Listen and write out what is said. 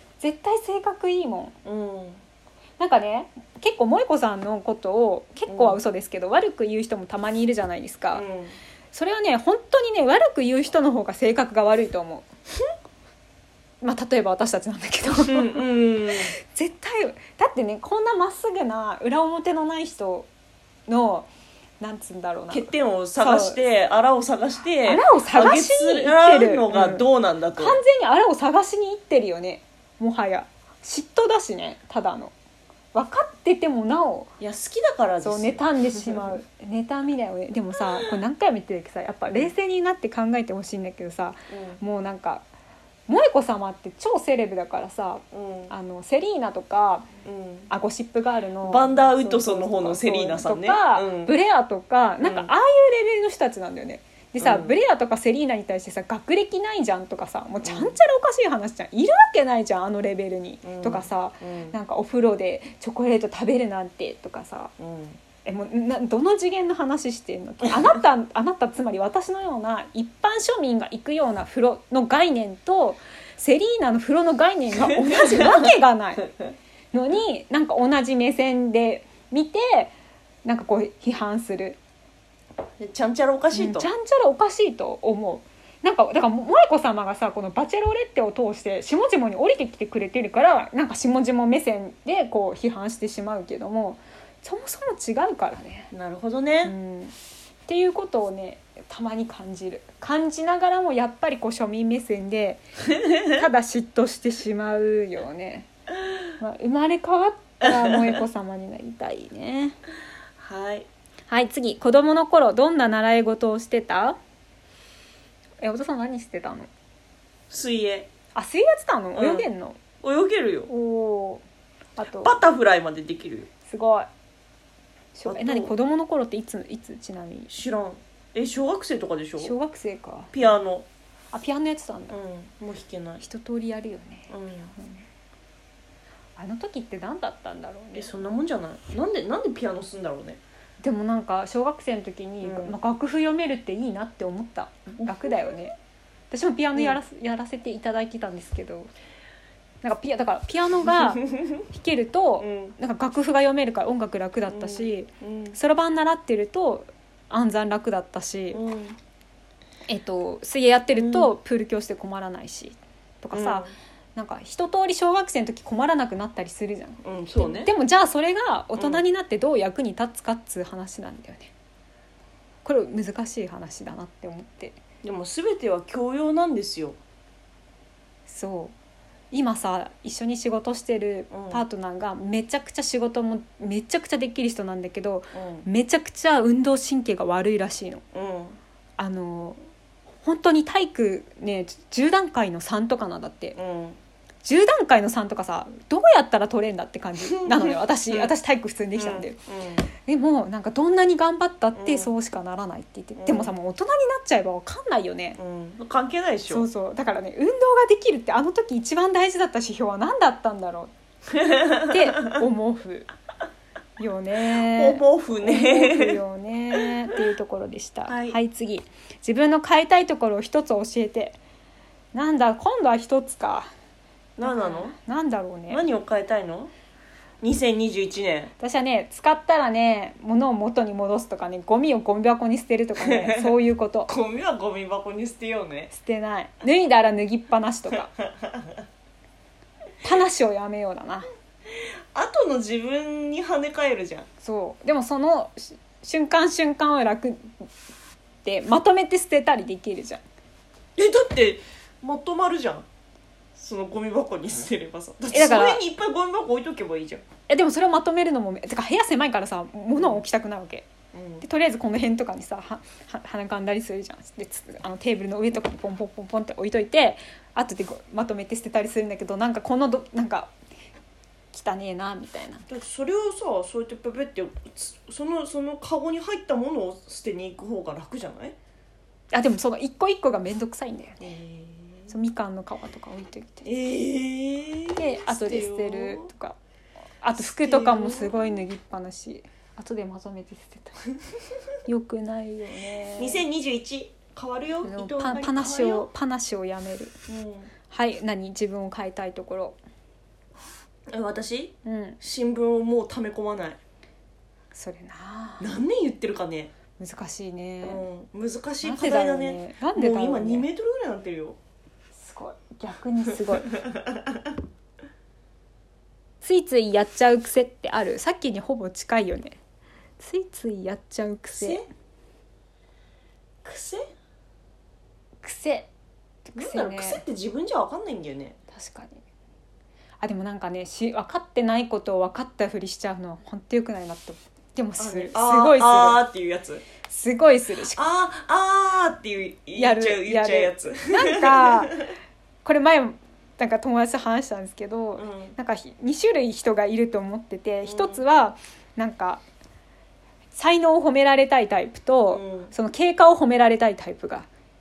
絶対性格いいもんうんなんかね結構萌子さんのことを結構は嘘ですけど、悪く言う人もたまにいるじゃないですか、うんそれはね本当にね悪く言う人の方が性格が悪いと思うまあ例えば私たちなんだけどうんうん絶対だってねこんなまっすぐな裏表のない人のなんつうんだろうな欠点を探してあらを探してあらを探しに行あってげつらうるのがどうなんだと完全にあれを探しに行ってるよねもはや嫉妬だしねただの分かっててもなおいや好きだからですそよう妬んでしまう妬みだよねでもさこれ何回も言ってるけどさやっぱ冷静になって考えてほしいんだけどさもうなんか萌子様って超セレブだからさうんうんあのセリーナとかうんあゴシップガールのバンダーウッドソンの方のセリーナさんねとか、うんブレアとかなんかうんああいうレベルの人たちなんだよねでさ、うんブレアとかセリーナに対してさ学歴ないじゃんとかさもうちゃんちゃらおかしい話じゃんいるわけないじゃんあのレベルに、うんとかさうんなんかお風呂でチョコレート食べるなんてとかさうんえもうなどの次元の話してんのあなた あなたつまり私のような一般庶民が行くような風呂の概念とセリーナの風呂の概念が同じわけがないのになんか同じ目線で見てなんかこう批判するちゃんちゃらおかしいうんとちゃんちゃらおかしいと思うなんかだから萌子様がさこの「バチェロレッテ」を通して下々に降りてきてくれてるからなんか下々目線でこう批判してしまうけどもそもそも違うからね。なるほどうねん、っていうことをねたまに感じる感じながらもやっぱりこう庶民目線 でただ嫉妬してしまうよね、まあ、生まれ変わったら萌子様になりたいねはいはい次子供の頃どんな習い事をしてたえお父さん何してたの水泳あ水泳やってたのうん泳げんの、泳げるよおおあとバタフライまでできるよすごいしょあとえ何子供の頃っていついつちなみに知らんえ小学生とかでしょ小学生かピアノあピアノやってたんだうんもう弾けない一通りやるよねうんあの時って何だったんだろうえねそんなもんじゃないなんでなんでピアノすんだろうねでもなんか小学生の時に、うんまあ、楽譜読めるっていいなって思った楽だよね私もピアノやら,、やらせていただいてたんですけどなんかピアだからピアノ が弾けるとう、んなんか楽譜が読めるから音楽楽だったしうんそろばん習ってると暗算楽だったし、うんえっと、水泳やってるとプール教室で困らないし、とかさ、なんか一通り小学生の時困らなくなったりするじゃん。うんうんそうねでもじゃあそれが大人になってどう役に立つかっつう話なんだよね、これ難しい話だなって思ってでも全ては教養なんですよそう今さ一緒に仕事してるうんパートナーがめちゃくちゃ仕事もめちゃくちゃできる人なんだけどうめちゃくちゃ運動神経が悪いらしいの。んうんあの本当に体育ね10段階の3とかなんだってうん10段階の3とかさどうやったら取れんだって感じな のよ私うん私体育普通にできたんで、でもなんかどんなに頑張ったってそうしかならないって言って、うんでもさもう大人になっちゃえばわかんないよね、うんうん関係ないでしそょうそうだからね運動ができるってあの時一番大事だった指標は何だったんだろうって思うよねお毛思布うねよねっていうところでしたはい次自分の変えたいところを一つ教えてなんだ今度は一つか 何なのなんだろうね何を変えたいの2021年私はね使ったらね物を元に戻すとかねゴミをゴミ箱に捨てるとかねそういうことゴミはゴミ箱に捨てようね捨てない脱いだら脱ぎっぱなしとか話をやめようだな後の自分に跳ね返るじゃんそうでもそのし瞬間瞬間を楽ってまとめて捨てたりできるじゃんえだってまとまるじゃんそのゴミ箱に捨てればさだってえだそかられにいっぱいゴミ箱置いとけばいいじゃん、えでもそれをまとめるのもてか部屋狭いからさ物を置きたくないわけでとりあえずこの辺とかにさはは鼻かんだりするじゃんでつあのテーブルの上とかにポンポンポンポンって置いといて後でこうまとめて捨てたりするんだけどなんかこのどなんか汚ねえなみたいなだってそれをさそうやってペペってつそのそのカゴに入ったものを捨てに行く方が楽じゃない、あでもその一個一個が面倒くさいんだよねえそうみかんの皮とか置いといてえー、で後で捨てるよとかあと服とかもすごい脱ぎっぱなし後でまとめて捨てたよくないよね2021変わるあよ伊の藤パ真理パナシ変わをパナシをやめるるよはい何自分を変えたいところうんえ私うん新聞をもう溜め込まないそれな何年言ってるかね、難しいね、うん、難しいなん課で題だろだうねねなんでだろうもう今2ねメートルぐらいになってるよすごい逆にすごい ついついやっちゃう癖ってあるさっきにほぼ近いよねついついやっちゃう癖癖癖癖なんだろう、ね癖って自分じゃ分かんないんだよね確かにあでもなんかねし分かってないことを分かったふりしちゃうのは本当良くないなって思うでもすすごいすあるーあーっていうやつすごいするしあーあーっていう言っちゃやうる言っちゃうやるやつなん かこれ前もなんか友達と話したんですけど、うんなんかひ2種類人がいると思っててん一つはなんか才能を褒められたいタイプと、うんその経過を褒められたいタイプが